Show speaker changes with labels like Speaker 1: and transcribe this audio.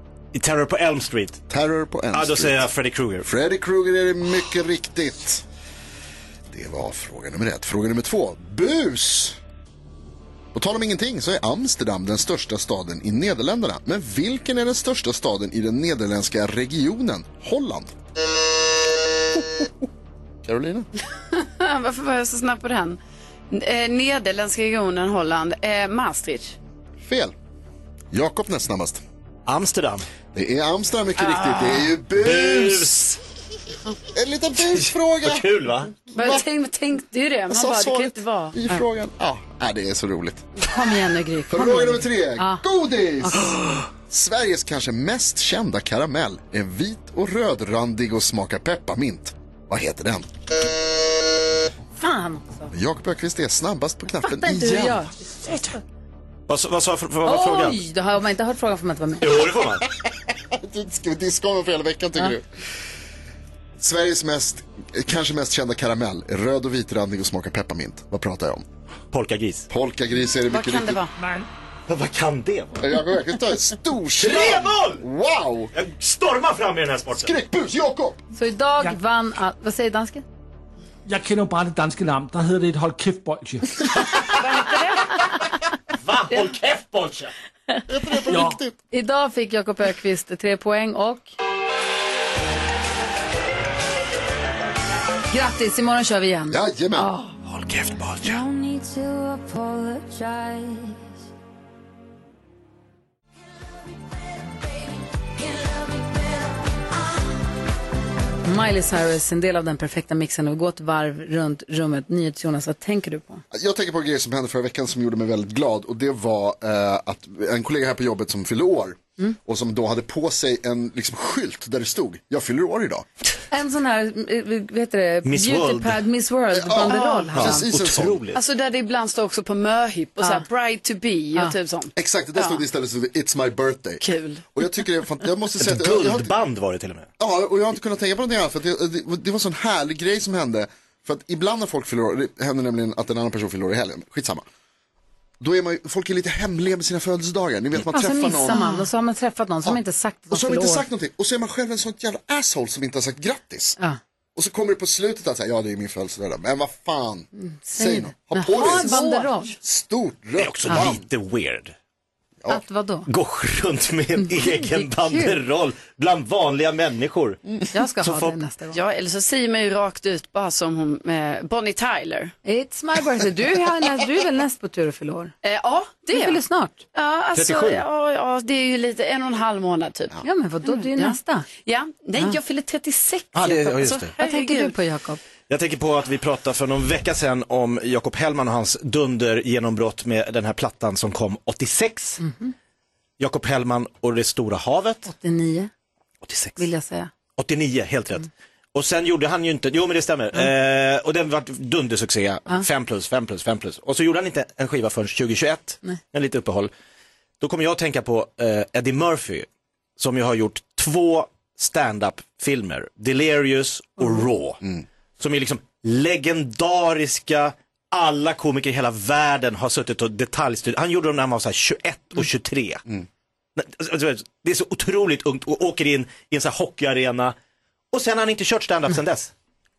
Speaker 1: I Terror på Elm Street?
Speaker 2: Terror på Elm
Speaker 1: Ja, då
Speaker 2: Street.
Speaker 1: säger jag Freddy Krueger.
Speaker 2: Freddy Krueger är det mycket riktigt. Det var fråga nummer ett. Fråga nummer två. Bus! På tal om ingenting så är Amsterdam den största staden i Nederländerna. Men vilken är den största staden i den nederländska regionen Holland? Carolina?
Speaker 3: Varför var jag så snabb på den? Eh, Nederländska regionen, Holland, eh, Maastricht.
Speaker 2: Fel. Jakob näst snabbast.
Speaker 1: Amsterdam.
Speaker 2: Det är Amsterdam mycket riktigt. Det är ju Ah. bus! En liten busfråga.
Speaker 1: Vad kul va?
Speaker 3: Vad jag tänkte, tänkte ju det. Man
Speaker 2: sa
Speaker 3: bara, det kan ju
Speaker 2: svaret
Speaker 3: inte vara.
Speaker 2: I frågan. Ja, ah, det är så roligt.
Speaker 4: Kom igen nu Gry. kom
Speaker 2: Fråga
Speaker 4: igen.
Speaker 2: nummer tre.
Speaker 4: Ja.
Speaker 2: Godis! Sveriges kanske mest kända karamell är vit och rödrandig och smakar pepparmint. Vad heter den?
Speaker 4: Fan också.
Speaker 2: Jakob Öqvist är snabbast på knappen
Speaker 4: Fattar inte hur du
Speaker 2: igen.
Speaker 4: gör.
Speaker 1: Vad, vad sa vad var frågan?
Speaker 4: Oj, då har man inte hört frågan får man inte vara med.
Speaker 1: Jo, det får man.
Speaker 2: Du Ska vi diska honom för hela veckan tycker
Speaker 4: Ja.
Speaker 2: du? Sveriges mest, kanske mest kända karamell är röd och vitrandig och smakar pepparmint. Vad pratar jag om?
Speaker 1: Polkagris.
Speaker 2: Polkagris är det
Speaker 3: Vad
Speaker 2: mycket
Speaker 3: kan det
Speaker 2: riktigt.
Speaker 3: vara?
Speaker 1: Men vad kan det vara?
Speaker 2: Jakob Öqvist tar ett storslag.
Speaker 1: 3-0!
Speaker 2: Wow!
Speaker 1: Jag stormar fram i den här sporten.
Speaker 2: Skräckbus, Jakob!
Speaker 4: Så idag vann all... Vad säger dansken?
Speaker 5: Jeg kender jo bare det danske navn. Der hedder det et hold kæft bolsje.
Speaker 1: Va? Håll käft Bolsje!
Speaker 2: Heter det på
Speaker 5: Ja.
Speaker 2: riktigt?
Speaker 4: Idag fick Jakob Ökvist tre poäng och... Grattis, imorgon kör vi igen.
Speaker 2: Jajamän.
Speaker 1: Håll käft Bolsje.
Speaker 6: Don't need to apologize.
Speaker 4: Miley Cyrus, en del av den perfekta mixen och gå ett varv runt rummet. NyhetsJonas, vad tänker du på?
Speaker 2: Alltså, Jag tänker på en grej som hände förra veckan som gjorde mig väldigt glad och det var eh, att en kollega här på jobbet som fyllde år och som då hade på sig en liksom, skylt där det stod jag fyller år idag.
Speaker 4: En sån här, eh, vad heter det?
Speaker 1: Miss
Speaker 4: Beauty
Speaker 1: World.
Speaker 4: Pad, Miss World banderoll. hade han.
Speaker 2: precis en sån.
Speaker 1: Otroligt.
Speaker 3: Alltså där det ibland står också på möhipp och så här, bride to be och typ sånt.
Speaker 2: Exakt, det där stod det istället så It's my birthday.
Speaker 3: Kul.
Speaker 2: Och jag tycker det är fant- jag måste säga
Speaker 1: Ett
Speaker 2: att jag, jag, har inte-
Speaker 1: guldband var det till och med.
Speaker 2: ja, och jag har inte kunnat tänka på någonting annat för att det, det, det var en sån härlig grej som hände. För att ibland när folk fyller år, det händer nämligen att en annan person fyller år i helgen, skitsamma. Då är man ju, folk är lite hemliga med sina födelsedagar, ni vet man
Speaker 4: Ja, så
Speaker 2: träffar någon.
Speaker 4: Alltså, missar man och så har man träffat någon som inte sagt att de
Speaker 2: Och så har man
Speaker 4: fyller
Speaker 2: inte
Speaker 4: år.
Speaker 2: sagt någonting. Och så är man själv en sånt jävla asshole som inte har sagt grattis.
Speaker 4: Ja.
Speaker 2: Och så kommer det på slutet att säga, ja det är min födelsedag. Men vad fan. Säg
Speaker 3: Mm.
Speaker 4: det.
Speaker 2: något.
Speaker 4: Men
Speaker 2: Ha på
Speaker 4: ha
Speaker 2: dig
Speaker 4: en
Speaker 2: ett
Speaker 4: banderoll.
Speaker 2: stort rött
Speaker 1: Också
Speaker 2: band.
Speaker 1: lite weird.
Speaker 4: Att vadå?
Speaker 1: Gå runt med en egen banderoll bland vanliga människor.
Speaker 4: Jag ska
Speaker 1: Så
Speaker 4: ha
Speaker 1: folk-
Speaker 4: det nästa gång.
Speaker 3: Ja, eller så säger man ju rakt ut bara som hon, eh, Bonnie Tyler.
Speaker 4: It's my birthday. Du, är näst- du är väl näst på tur att fylla år?
Speaker 3: Eh, ja, det
Speaker 4: Du
Speaker 3: är
Speaker 4: fyller
Speaker 3: jag.
Speaker 4: snart.
Speaker 3: Ja, alltså,
Speaker 4: 37.
Speaker 3: ja, ja, det är ju lite, en och en halv månad typ.
Speaker 4: Ja, men vadå, det är ju
Speaker 3: Ja.
Speaker 4: nästa.
Speaker 3: Ja, nej, jag fyller 36.
Speaker 1: Ja, det-
Speaker 3: Jakob.
Speaker 1: ja, just
Speaker 3: Alltså,
Speaker 1: det.
Speaker 4: Vad tänker du
Speaker 3: herregud.
Speaker 4: på, Jakob?
Speaker 1: Jag tänker på att vi pratade för någon vecka sedan om Jakob Hellman och hans dunder genombrott med den här plattan som kom 86. Jakob Hellman och det stora havet,
Speaker 4: 89,
Speaker 1: 86.
Speaker 4: vill jag säga.
Speaker 1: 89, helt rätt. Och sen gjorde han ju inte, jo men det stämmer, eh, och den vart dundersuccé, 5 plus, 5 plus, 5 plus. Och så gjorde han inte en skiva förrän 2021, en lite uppehåll. Då kommer jag att tänka på eh, Eddie Murphy, som ju har gjort två stand-up-filmer, Delirious och
Speaker 4: Mm.
Speaker 1: Raw, som är liksom legendariska, alla komiker i hela världen har suttit och detaljstyrt. Han gjorde dem när han var så här 21
Speaker 4: Mm.
Speaker 1: och 23. Nej, alltså, Det är så otroligt ungt och åker in i en sån här hockeyarena och sen har han inte kört stand-up sen dess.